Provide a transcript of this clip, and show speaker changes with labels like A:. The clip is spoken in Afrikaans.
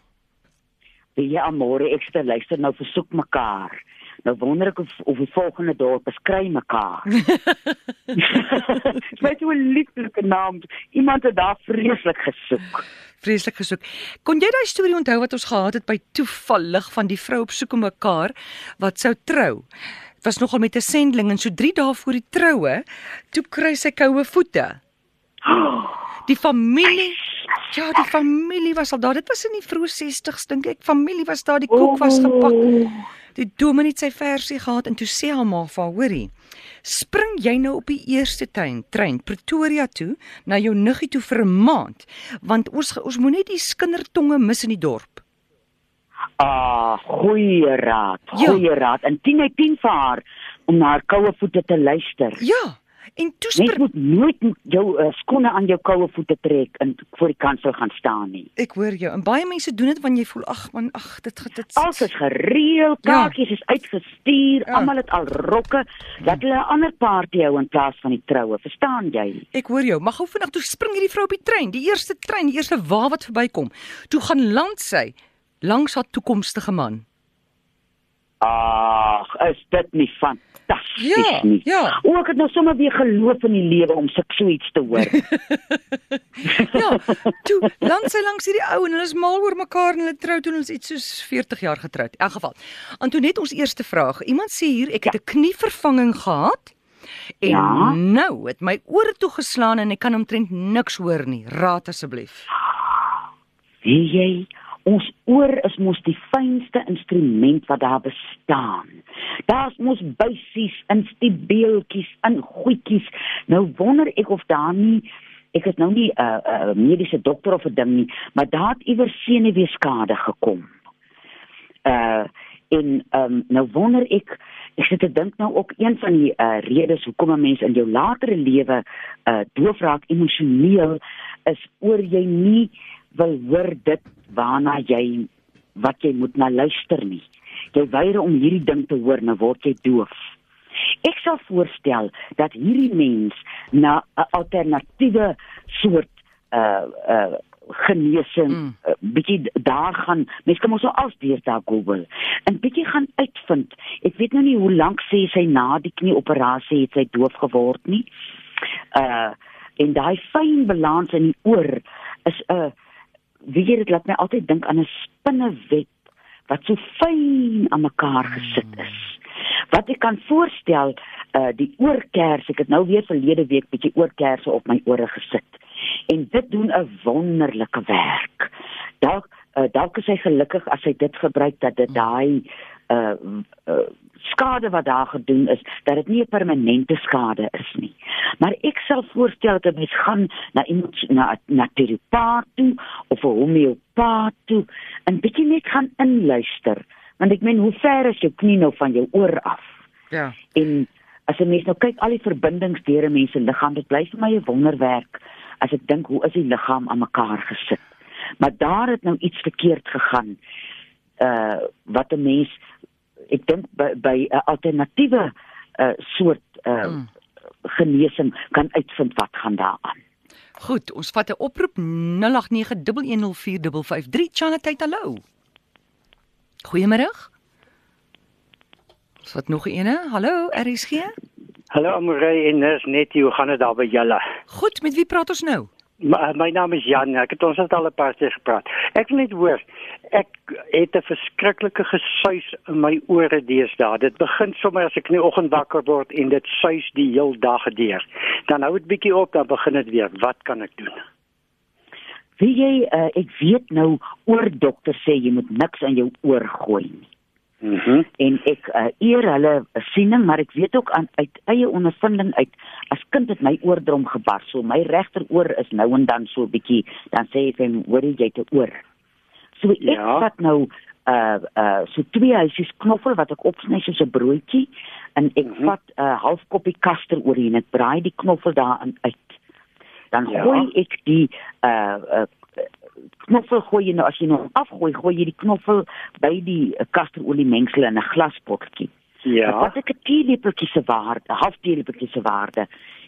A: Wie jy amore ek sit luister nou versoek mekaar. Nou wonder ek of of die volgende dorp beskry mekaar. Dit is 'n lieflike naam. Iemand het daar vreeslik gesoek.
B: Vreeslik gesoek. Kon jy daai storie onthou wat ons gehad het by toevallig van die vrou op soek om mekaar wat sou trou? Dit was nogal met 'n sending en so 3 dae voor die troue, toe kry sy koue voete. Die familie Ja, die familie was al daar. Dit was in die vroeë 60's dink ek. Familie was daar, die koek was gepak. Die dominee het sy versie gehad en toe sê haar ma vir haar, hoorie, spring jy nou op die eerste trein, trein Pretoria toe na jou niggie toe vir 'n maand, want ons ons moet net die skindertonge mis in die dorp.
A: Ah, goeie raad,
B: Ja.
A: goeie raad. En 10 uit 10 vir haar om na haar koue voete te luister.
B: Ja. En toe
A: Mens
B: spring
A: moet nooit jou uh, skoene aan jou koue voete trek en voor die kansel gaan staan nie.
B: ek hoor jou. En baie mense doen dit wanneer jy voel ag man, ag dit dit dit
A: Alles is gereël,
B: Ja.
A: kaartjies is uitgestuur,
B: Ja.
A: almal het al rokke, dat hulle 'n ander party hou in plaas van die troue, verstaan jy?
B: Ek hoor jou, maar gou vinnig toe spring hierdie vrou op die trein, die eerste trein, die eerste wa wat verbykom. Toe gaan land sy langs haar toekomstige man.
A: Ag, is dit nie fantasties
B: Ja,
A: nie?
B: ja.
A: O, ek het nou sommer weer geloof in die lewe om sulke so iets te hoor.
B: Ja, toe land sy langs hierdie ou en hulle is mal oor mekaar en hulle trou toe ons iets soos 40 jaar getroud. In elk geval. Antoinette ons eerste vraag. Iemand sê hier ek het 'n knievervanging gehad. En
A: Ja.
B: nou het my ore toe geslaan en ek kan omtrent niks hoor nie. Raad asseblief.
A: Weet jy, ons oor is mos die fynste instrument wat daar bestaan. Daar's mos buisies en stiebeeltjies en goedjies. Nou wonder ek of daar nie ek is nou nie 'n uh, uh, mediese dokter of 'n ding nie, maar daar het iewers senuweeskade gekom. Uh en um, nou wonder ek ek sit te dink nou ook een van die uh redes hoekom 'n mens in jou latere lewe uh doof raak emosioneel is oor jy nie wil hoor dit waarna jy wat jy moet na luister nie. Jy weier om hierdie ding te hoor, nou word jy doof. Ek sal voorstel dat hierdie mens na 'n alternatiewe soort uh uh genesing
B: Mm.
A: uh, bietjie daar gaan mense kan mos so als deur daar Google en bietjie gaan uitvind ek weet nou nie hoe lank sê sy na die knieoperasie het sy doof geword nie uh en daai fyn balans in die oor is 'n uh, weet jy dit laat my altyd dink aan 'n spinneweb wat so fyn aan mekaar gesit is. Wat ek kan voorstel uh die oorkers ek het nou weer verlede week bietjie oorkerse op my ore gesit. En dit doen 'n wonderlike werk. Dalk uh, dalk is hy gelukkig as hy dit gebruik dat dit daai uh, uh skade wat daar gedoen is dat dit nie 'n permanente skade is nie. Maar ek sal voorstel dat mens gaan na iemand na na terapeut toe of 'n homeopaat toe en bietjie net gaan inluister. Want ek meen hoe ver is jou knie nou van jou oor af?
B: Ja.
A: en as 'n mens nou kyk al die verbindings deur 'n mens se liggaam dit bly vir my 'n wonderwerk as ek dink hoe is die liggaam aan mekaar gesit. Maar daar het nou iets verkeerd gegaan uh wat 'n mens ek dink by by 'n alternatiewe uh soort uh
B: Mm.
A: genesing kan uitvind wat gaan daaraan
B: Goed, ons vat 'n oproep 0891104553. Chanatay, hallo. Goeiemôre. Ons vat nog 'n ene. Hallo, RSG.
C: Hallo Amorey en dis net hoe gaan dit daar by julle?
B: Goed, met wie praat ons nou?
C: My, my naam is Jan. Ek het ons het al 'n paar keer gepraat. Ek wil net hoor. Ek het 'n verskriklike gesuis in my ore deesdae. Dit begin sommer as ek in die oggend wakker word en dit suis die heel dag deur. Dan hou dit bietjie op, dan begin dit weer. Wat kan ek doen?
A: Wie jy uh, ek weet nou oor dokter sê jy moet niks aan jou oor gooi nie.
C: Mm
A: en ek uh, eer hulle siening maar ek weet ook aan uit eie ondervinding uit as kind het my oordrom gebars so my regteroor is nou en dan so 'n bietjie dan sê ek hoor jy te oor so ek
C: Ja.
A: vat nou uh uh so twee huisies knoffel wat ek opsny soos 'n broodjie en ek mm. -hmm. vat 'n uh, half koppie kaster oor en ek braai die knoffel daarin uit dan
C: Ja.
A: gooi ek die uh uh knoffel gooi jy nou as jy nou afgooi gooi jy die knoffel by die kasterolie mengsel in 'n glaspotjie
C: Ja.
A: wat ek 'n teelepeltjie se waarde, half teelepeltjie se waarde